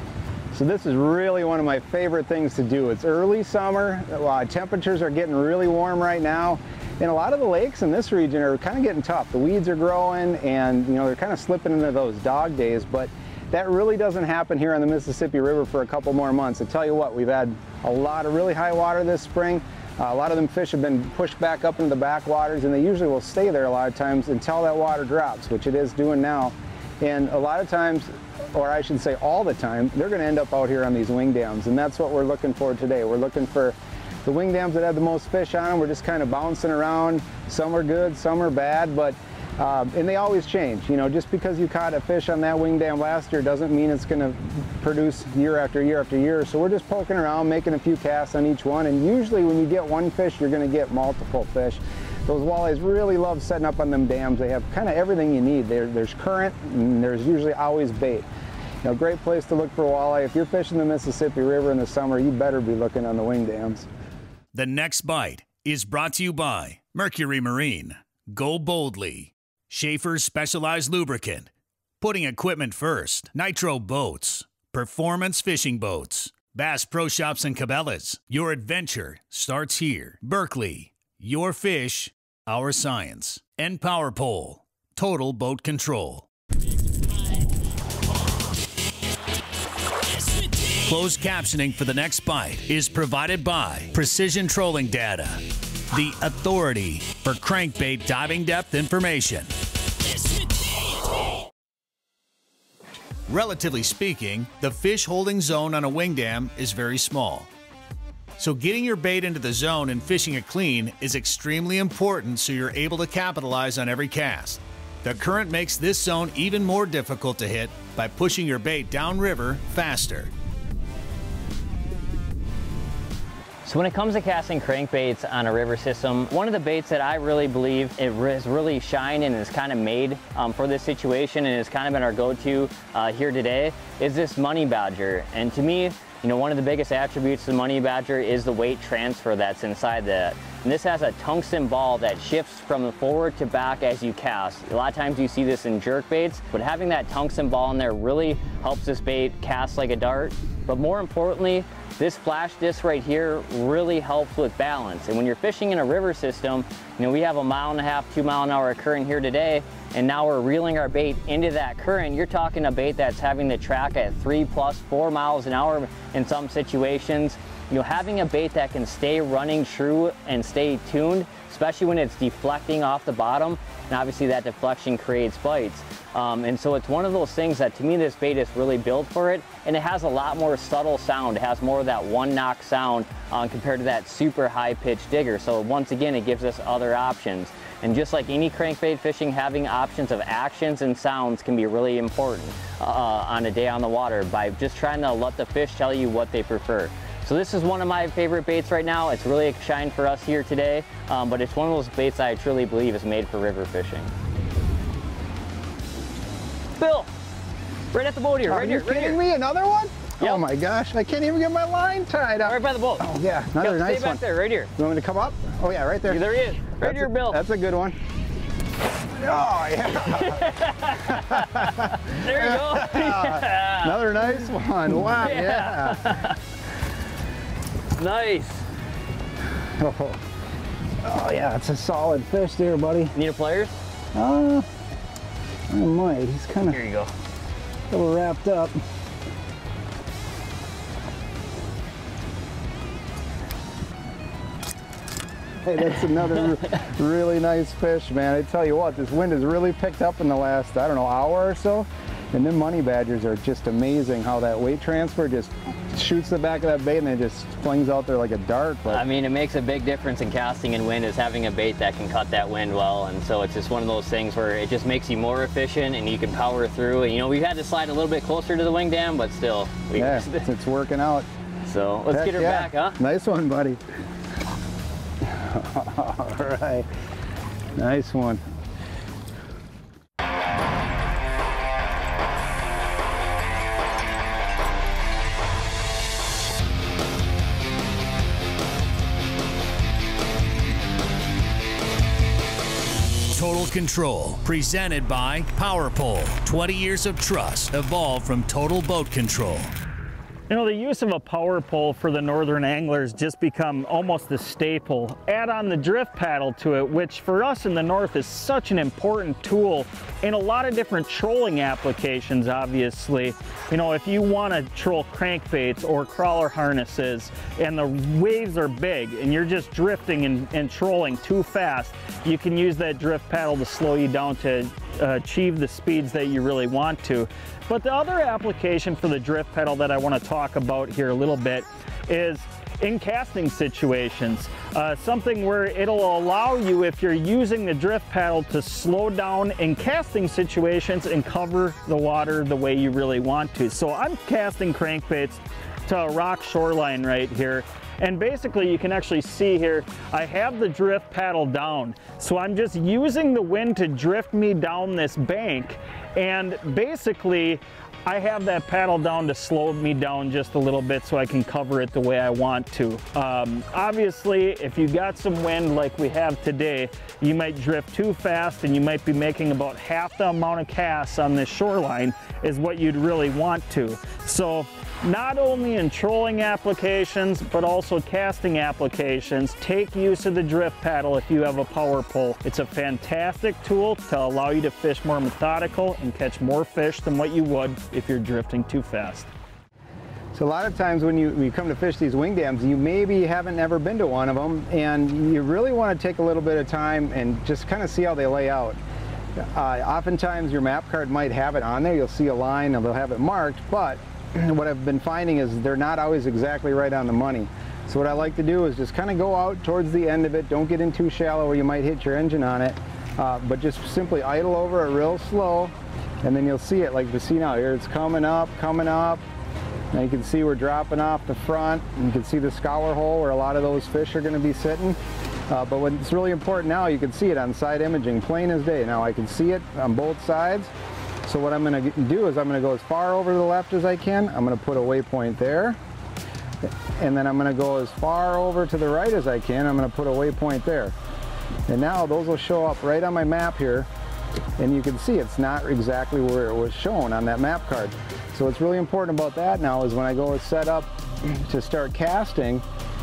So this is really one of my favorite things to do. It's early summer, uh, temperatures are getting really warm right now, and a lot of the lakes in this region are kind of getting tough. The weeds are growing and you know they're kind of slipping into those dog days, but that really doesn't happen here on the Mississippi River for a couple more months. I tell you what, we've had a lot of really high water this spring. Uh, a lot of them fish have been pushed back up into the backwaters and they usually will stay there a lot of times until that water drops, which it is doing now. And a lot of times, or I should say all the time, they're going to end up out here on these wing dams. And that's what we're looking for today. We're looking for the wing dams that have the most fish on them. We're just kind of bouncing around. Some are good, some are bad, but um, and they always change. You know, just because you caught a fish on that wing dam last year doesn't mean it's going to produce year after year after year. So we're just poking around, making a few casts on each one. And usually when you get one fish, you're going to get multiple fish. Those walleyes really love setting up on them dams. They have kind of everything you need. There, there's current, and there's usually always bait. Know, great place to look for walleye. If you're fishing the Mississippi River in the summer, you better be looking on the wing dams. The next bite is brought to you by Mercury Marine. Go boldly. Schaeffer's Specialized Lubricant. Putting equipment first. Nitro Boats. Performance Fishing Boats. Bass Pro Shops and Cabela's. Your adventure starts here. Berkley. Your fish, our science. And Power Pole. Total Boat Control. Closed captioning for the next bite is provided by Precision Trolling Data, the authority for crankbait diving depth information. Relatively speaking, the fish holding zone on a wing dam is very small. So getting your bait into the zone and fishing it clean is extremely important so you're able to capitalize on every cast. The current makes this zone even more difficult to hit by pushing your bait downriver faster. So when it comes to casting crankbaits on a river system, one of the baits that I really believe it has really shined and is kind of made um, for this situation and has kind of been our go-to uh, here today is this money badger. And to me, you know, one of the biggest attributes of the money badger is the weight transfer that's inside that. And this has a tungsten ball that shifts from forward to back as you cast. A lot of times you see this in jerk baits, but having that tungsten ball in there really helps this bait cast like a dart. But more importantly, this flash disc right here really helps with balance. And when you're fishing in a river system, you know, we have a mile and a half, two mile an hour current here today, and now we're reeling our bait into that current. You're talking a bait that's having to track at three plus four miles an hour in some situations. You know, having a bait that can stay running true and stay tuned, especially when it's deflecting off the bottom, and obviously that deflection creates bites. Um, and so it's one of those things that to me this bait is really built for it and it has a lot more subtle sound. It has more of that one knock sound um, compared to that super high pitched digger. So once again it gives us other options. And just like any crankbait fishing, having options of actions and sounds can be really important uh, on a day on the water by just trying to let the fish tell you what they prefer. So this is one of my favorite baits right now. It's really a shine for us here today, um, but it's one of those baits I truly believe is made for river fishing. Bill, right at the boat here, Are right you here, right kidding here. me? Another one? Yep. Oh my gosh, I can't even get my line tied up. Right by the boat. Oh yeah, another nice stay back one. there, right here. You want me to come up? Oh yeah, right there. There he is, right That's here, a, Bill. That's a good one. Oh yeah, There you go. Yeah. another nice one. Wow, yeah. Nice. Oh. oh yeah, it's a solid fish there, buddy. Need a pliers? Uh, I might. He's kind of Here you go. a little wrapped up. Hey, that's another really nice fish, man. I tell you what, this wind has really picked up in the last, I don't know, hour or so. And then money badgers are just amazing how that weight transfer just shoots the back of that bait and it just flings out there like a dart. But I mean, it makes a big difference in casting and wind is having a bait that can cut that wind well. And so it's just one of those things where it just makes you more efficient and you can power through. And you know, we've had to slide a little bit closer to the wing dam, but still. We, yeah, it's, it's working out. so let's Heck get her yeah. back, huh? Nice one, buddy. All right. Nice one. Control, presented by PowerPole. 20 years of trust evolved from Total Boat Control. You know, the use of a power pole for the northern anglers just become almost a staple. Add on the drift paddle to it, which for us in the north is such an important tool in a lot of different trolling applications, obviously. You know, if you want to troll crankbaits or crawler harnesses and the waves are big and you're just drifting and, and trolling too fast, you can use that drift paddle to slow you down to uh, achieve the speeds that you really want to. But the other application for the drift paddle that I want to talk about here a little bit is in casting situations. Uh, something where it'll allow you, if you're using the drift paddle, to slow down in casting situations and cover the water the way you really want to. So I'm casting crankbaits to a rock shoreline right here. And basically you can actually see here, I have the drift paddle down. So I'm just using the wind to drift me down this bank. And basically I have that paddle down to slow me down just a little bit so I can cover it the way I want to. Um, obviously, if you got some wind like we have today, you might drift too fast and you might be making about half the amount of casts on this shoreline is what you'd really want to. So not only in trolling applications, but also casting applications, take use of the drift paddle if you have a power pole. It's a fantastic tool to allow you to fish more methodical and catch more fish than what you would if you're drifting too fast. So a lot of times when you, you come to fish these wing dams, you maybe haven't ever been to one of them and you really want to take a little bit of time and just kind of see how they lay out. Uh, oftentimes your map card might have it on there, you'll see a line and they'll have it marked, but what I've been finding is they're not always exactly right on the money. So what I like to do is just kind of go out towards the end of it, don't get in too shallow where you might hit your engine on it, uh, but just simply idle over it real slow and then you'll see it like you see now here it's coming up coming up. Now you can see we're dropping off the front you can see the scour hole where a lot of those fish are going to be sitting. Uh, but what's really important now you can see it on side imaging plain as day. Now I can see it on both sides so what I'm going to do is I'm going to go as far over to the left as I can I'm going to put a waypoint there and then I'm going to go as far over to the right as I can. I'm going to put a waypoint there. And now those will show up right on my map here and you can see it's not exactly where it was shown on that map card. So what's really important about that now is when I go set up to start casting,